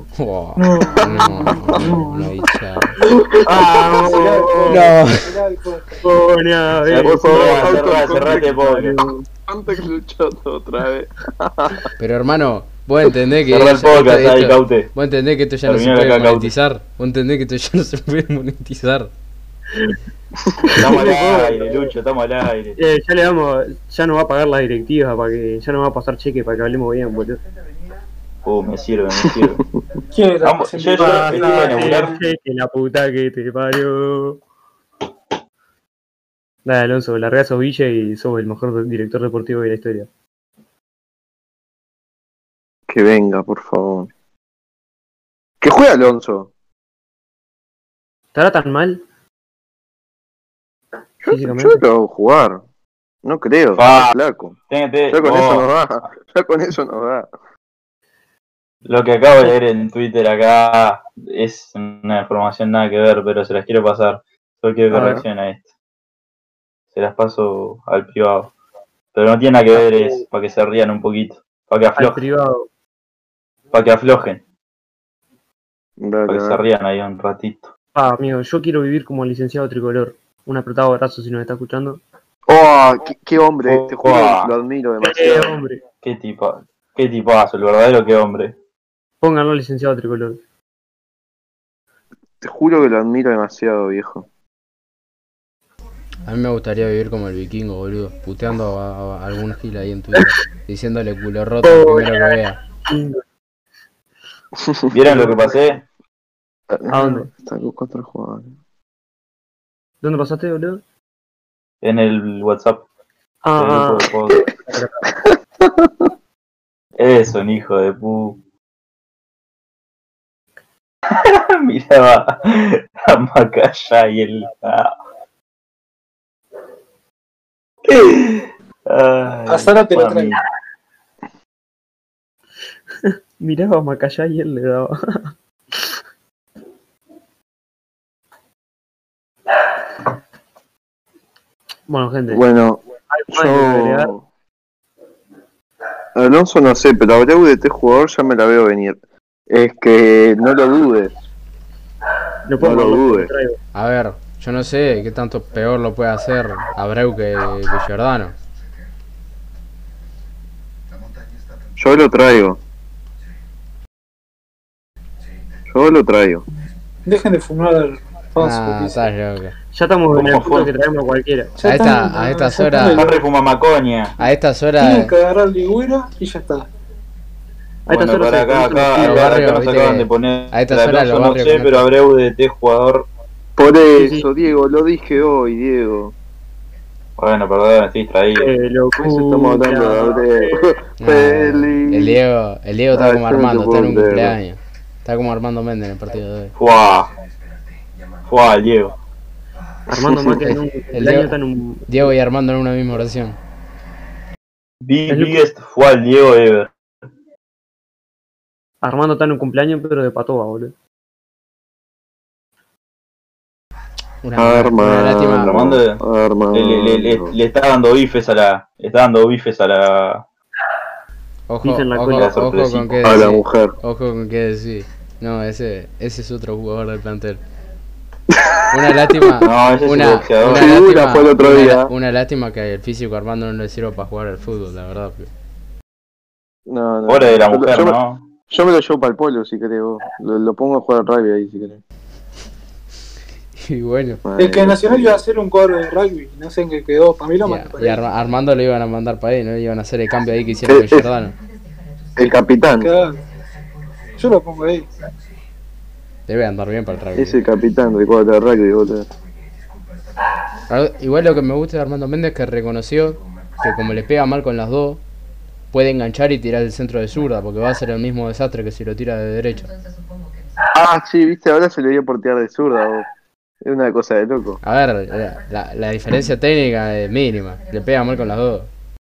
Oh, No. no, no, no, bicha. Ah, No. Mirá el coso. Coña, Ya, ve. Por favor, Auto cerrá, este con cerrate, pobre. Antes que otra vez. Pero hermano, vos entendés que. Cerrá el esto- podcast esto- ahí, caute. Vos entendés que esto ya no se Terminá puede acá, Caute. monetizar. Vos entendés que esto ya no se puede monetizar. Estamos al aire, Lucho, estamos al aire. Eh, ya le damos, ya nos va a pagar la directiva para que, ya nos va a pasar cheque para que hablemos bien, boludo. Uh, me sirve, me sirve. Quiero Vamos, que se yo- me yo- pase. yo- yo- Bueno, Cheque, la puta que te parió. Dale, Alonso, larga esos Villa y sos el mejor director deportivo de la historia. Que venga, por favor. Que juegue Alonso. ¿Estará tan mal? Yo, Físicamente. yo lo hago jugar. No creo, Ah. flaco. Téngate, Ya con vos, eso nos da. Ya con eso nos da. Lo que acabo de leer en Twitter acá es una información nada que ver, pero se las quiero pasar. Solo quiero A que ver. reaccione a esto. Se las paso al privado. Pero no tiene nada que ver, es para que se rían un poquito. Para que Al aflojen, privado. para que aflojen, Dale, para que se dale. rían ahí un ratito. Ah, amigo, yo quiero vivir como licenciado tricolor. Un apretado abrazo si nos está escuchando. Oh, qué, qué hombre este Oh. juego. Lo admiro demasiado. Eh, hombre. Qué tipo, qué tipazo, el verdadero que hombre. Pónganlo licenciado tricolor. Te juro que lo admiro demasiado, viejo. A mí me gustaría vivir como el vikingo, boludo. Puteando a, a algún gil ahí en Twitter. Diciéndole culo roto al primero que vea. ¿Vieron lo que pasé? ¿A dónde? Está con cuatro jugadores. ¿Dónde pasaste, boludo? En el WhatsApp. del Ah, grupo de podcast. Eso, un hijo de pu. Miraba a Macaya y el. ah. Ay, Azara te lo pa' mí. miraba a Macallá y él le daba. bueno, gente. Bueno, ¿algo más que agregar? yo. Alonso no sé, pero Abreu de este jugador ya me la veo venir. Es que no lo dudes. Lo pongo, no lo lo dudes. traigo. A ver, yo no sé qué tanto peor lo puede hacer Abreu que, que Giordano. Yo lo traigo. Yo lo traigo. Dejen de fumar paso. Ah, dice. estás loco. Ya estamos en el ¿Cómo fue? punto que traemos a cualquiera. Ya a están esta- en a la- estas ya están horas- en la- Henry fuma macoña. A estas horas Tienen que agarrar ligüera y ya está. A estas Bueno, horas para se acá, producen acá, los acá, barrios, nos viste, acaban de poner. a estas la horas los Lozo, no barrios sé, conectan. pero Abreu de T jugador. Por Sí, eso, Diego, lo dije hoy, Diego. Bueno, perdón, estoy distraído. Eh, Por eso estamos hablando de Abreu. No, Feliz. El Diego, el Diego está Ah, como yo no te Armando, está puedo en un creer. cumpleaños. Está como Armando Méndez en el partido de hoy. Fuá. Fuá, Diego. Armando Mate en un el Diego- año está en un Diego y Armando en una misma oración. The Es lo- biggest fuá al Diego ever. Armando está en un cumpleaños pero de patoba, boludo. Una, una lástima. Armando le, Armando. le- le- le- le está dando bifes a la. Le está dando bifes a la. Ojo, Dicen la ojo, cola. ojo con qué A la decir. mujer. Ojo con qué decir. No, ese, ese es otro jugador del plantel. Una lástima. No, ese es un Una, boxeador. una Figura lástima, fue el otro una- día. una lástima que el físico Armando no le sirva para jugar al fútbol, la verdad. No, no. Pobre de la Yo- yo mujer, me- ¿no? Yo me lo llevo para el polo, si querés vos. Lo, lo pongo a jugar al rugby ahí, si querés. Y bueno, El que Nacional iba a hacer un cuadro de rugby, no sé en qué quedó. Para mí lo y a- mandó y a para Arma- Armando lo iban a mandar para ahí, no le iban a hacer el cambio ahí que hicieron Eh, con eh. Giordano. El capitán. Claro. Yo lo pongo ahí. Debe andar bien para el rugby. Es el capitán del cuadro de rugby, boludo. Ahora, Igual lo que me gusta de Armando Méndez es que reconoció que como le pega mal con las dos, puede enganchar y tirar el centro de zurda, porque va a ser el mismo desastre que si lo tira de derecha. Ah, sí, viste, ahora se le dio por tirar de zurda, vos. Es una cosa de loco. A ver, la, la- la diferencia técnica es mínima, le pega mal con las dos.